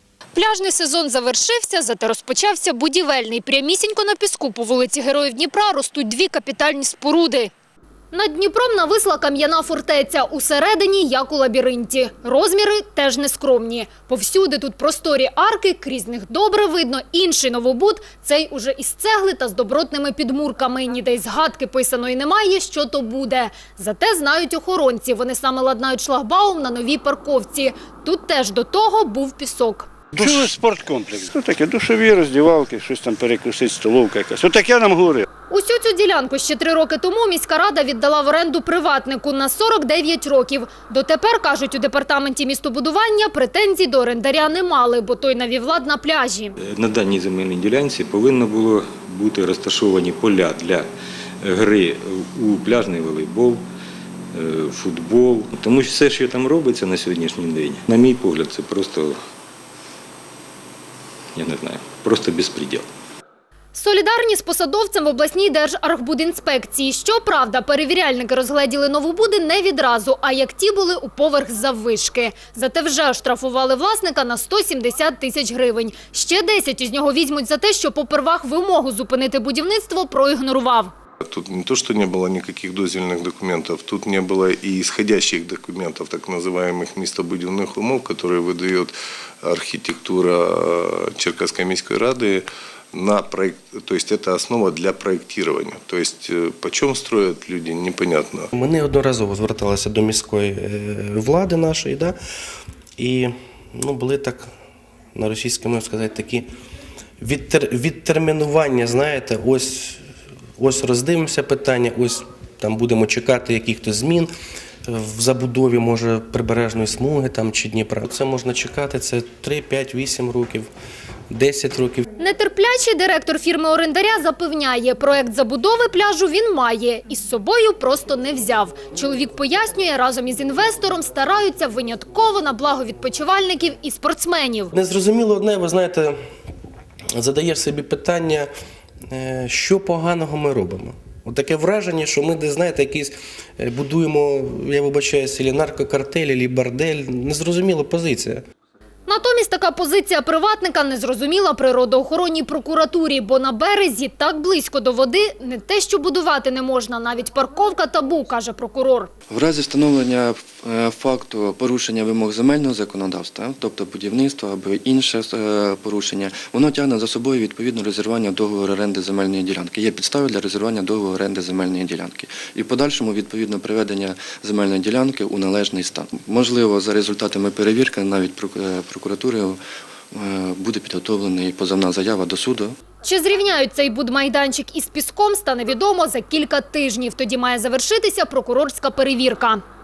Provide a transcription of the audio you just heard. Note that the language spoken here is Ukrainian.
Пляжний сезон завершився, зате розпочався будівельний. Прямісінько на піску по вулиці Героїв Дніпра ростуть дві капітальні споруди. Над Дніпром нависла кам'яна фортеця. Усередині, як у лабіринті. Розміри теж нескромні. Повсюди тут просторі арки, крізь них добре видно інший новобуд. Цей уже із цегли та з добротними підмурками. Ніде й згадки писаної немає, що то буде. Зате знають охоронці. Вони саме ладнають шлагбаум на новій парковці. Тут теж до того був пісок. Душ... спорткомплекс. Ну таке душові роздівалки, щось там перекусить, столовка якась. Отаке нам говорили. Усю цю ділянку ще три роки тому міська рада віддала в оренду приватнику на 49 років. Дотепер, кажуть у департаменті містобудування, претензій до орендаря не мали, бо той навів лад на пляжі. На даній земельній ділянці повинно було бути розташовані поля для гри у пляжний волейбол, е, футбол. Тому що все, що там робиться на сьогоднішній день, на мій погляд, це просто, я не знаю, просто безпреділ. Солідарні з посадовцем в обласній держархбудінспекції. Щоправда, перевіряльники розгледіли новобуди не відразу, а як ті були у поверх заввишки. Зате вже оштрафували власника на 170 тисяч гривень. Ще 10 із нього візьмуть за те, що попервах вимогу зупинити будівництво проігнорував. Тут не то, что не было никаких дозвельных документов, тут не было и исходящих документов, так называемых местобудивных умов, которые выдает архитектура э, Черкасской Міської Рады на проект, то есть это основа для проектирования. То есть э, по строят люди, непонятно. Ми неодноразово зверталися до міської е, влади нашої, да, і ну, були так на російській мові сказати такі відтер, відтермінування, знаєте, ось ось роздивимося питання, ось там будемо чекати якихось змін в забудові, може, прибережної смуги там, чи Дніпра. Це можна чекати, це 3, 5, 8 років, 10 років. Нетерплячий директор фірми орендаря запевняє, проект забудови пляжу він має і з собою просто не взяв. Чоловік пояснює, разом із інвестором стараються винятково на благо відпочивальників і спортсменів. Незрозуміло одне, ви знаєте, задаєш собі питання, що поганого ми робимо. От таке враження, що ми, де знаєте, якісь е, будуємо, я вибачаюся, наркокартель, ілі бордель. Незрозуміла позиція. Натомість така позиція приватника незрозуміла природоохоронній прокуратурі, бо на березі так близько до води не те, що будувати не можна, навіть парковка табу, каже прокурор. В разі встановлення е, факту порушення вимог земельного законодавства, тобто будівництва або інше е, порушення, воно тягне за собою відповідно розірвання договору оренди земельної ділянки. Є підстави для розірвання договору оренди земельної ділянки. І в подальшому відповідно приведення земельної ділянки у належний стан. Можливо, за результатами перевірки навіть прок- прокуратурою е, буде підготовлена позовна заява до суду. Чи зрівняють цей будмайданчик із піском, стане відомо за кілька тижнів. Тоді має завершитися прокурорська перевірка.